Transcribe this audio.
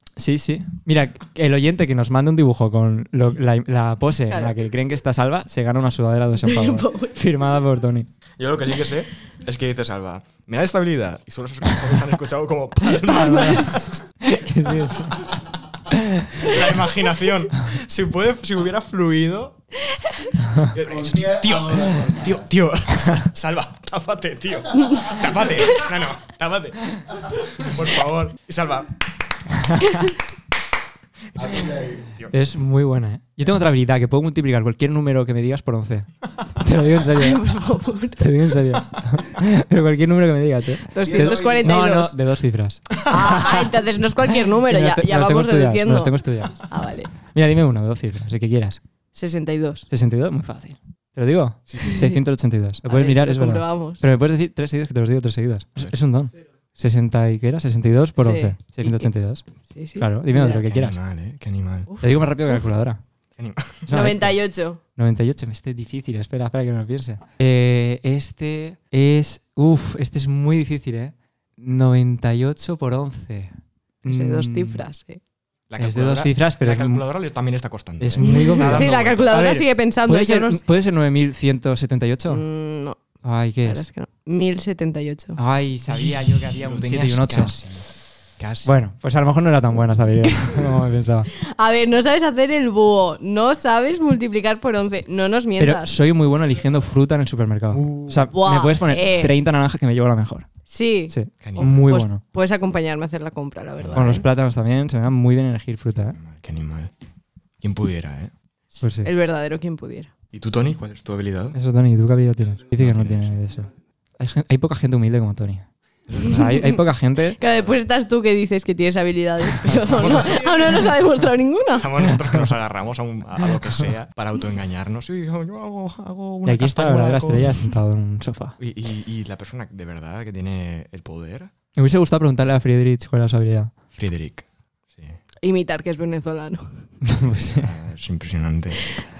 Sí, sí. Mira, el oyente que nos mande un dibujo con lo- la, la pose en Claro. la que creen que está Salva se gana una sudadera de Ocean Power, Power. firmada por Tony. Yo lo que sí que sé es que dice Salva, mira esta habilidad. Y solo se solo se han escuchado como Palmas. Que sí, sí. la imaginación. Si, puede, si hubiera fluido... yo habría dicho, tío, tío, tío, tío, Salva, tápate, tío. Tápate. No, no, tápate. Por favor. Y Salva. Hazte ahí. Es muy buena, ¿eh? Yo tengo otra habilidad que puedo multiplicar cualquier número que me digas por 11. Te lo digo en serio. Por favor. Te lo digo en serio. Pero cualquier número que me digas, ¿eh? 242. No, no, de dos cifras. Ah, entonces no es cualquier número, Me los ya, te- ya me los tengo vamos estudiados, me reduciendo. los tengo estudiados. Ah, vale. Mira, dime uno, de dos cifras, el que quieras. 62. 62, muy fácil. ¿Te lo digo? 682. Lo A puedes ver, mirar, pues lo es verdad. comprobamos. Pero me puedes decir tres seguidas que te los digo tres seguidas. Es, es un don. 60 y qué era? 62 por Sí. 11. Y- 682. Sí, sí. Claro, dime otro que Qué quieras. animal, ¿eh? Qué animal. Te digo más rápido que la calculadora. Qué animal. Es una bestia. 98. 98, me esté difícil, espera, espera que no lo piense. Eh, este es. Uf, este es muy difícil, ¿eh? 98 por 11. Es de dos Mm, cifras, eh. La Es de dos cifras, pero la es mu- calculadora le- también está costando. Es ¿eh? muy complicado. Sí, no, bueno. la A calculadora ver, sigue pensando. ¿Puede Yo ser, no... ¿Puede ser 9178? Mm, no, Ay, la ¿qué verdad es? Ah. es que no. 1078. Ay, sabía yo que había Lo un tenías 7 y un 8. Casi. casi. Bueno, pues a lo mejor no era tan buena esta video, como me pensaba. A ver, no sabes hacer el búho. No sabes multiplicar por 11. No nos Pero mientas. soy muy bueno eligiendo fruta en el supermercado. Uh, o sea, Buah, me puedes poner eh. 30 naranjas que me llevo la mejor. sí. Sí, Qué animal. muy Pues bueno. Puedes acompañarme a hacer la compra, la verdad. Con los ¿eh? plátanos también, se me da muy bien elegir fruta, ¿eh? Qué animal. ¿Quién pudiera, eh? Pues sí. El verdadero quien pudiera. ¿Y tú, Tony, cuál es tu habilidad? Eso, Tony, ¿tú qué habilidad tienes? Dice que no No tienes. tiene ni de eso. Hay, gen- hay poca gente humilde como Tony. O sea, hay, hay poca gente. Claro, después estás tú que dices que tienes habilidades, pero aún no, aún no nos ha demostrado ninguna. Estamos nosotros que nos agarramos a, un- a lo que sea para autoengañarnos. Y yo, yo hago, hago Y una aquí está la castañuela verdadera con- estrella sentado en un sofá. Y, y- y la persona de verdad que tiene el poder, Me hubiese gustado preguntarle a Friedrich cuál era su habilidad. Friedrich. Sí, Imitar que es venezolano. Pues sí. ah, es impresionante.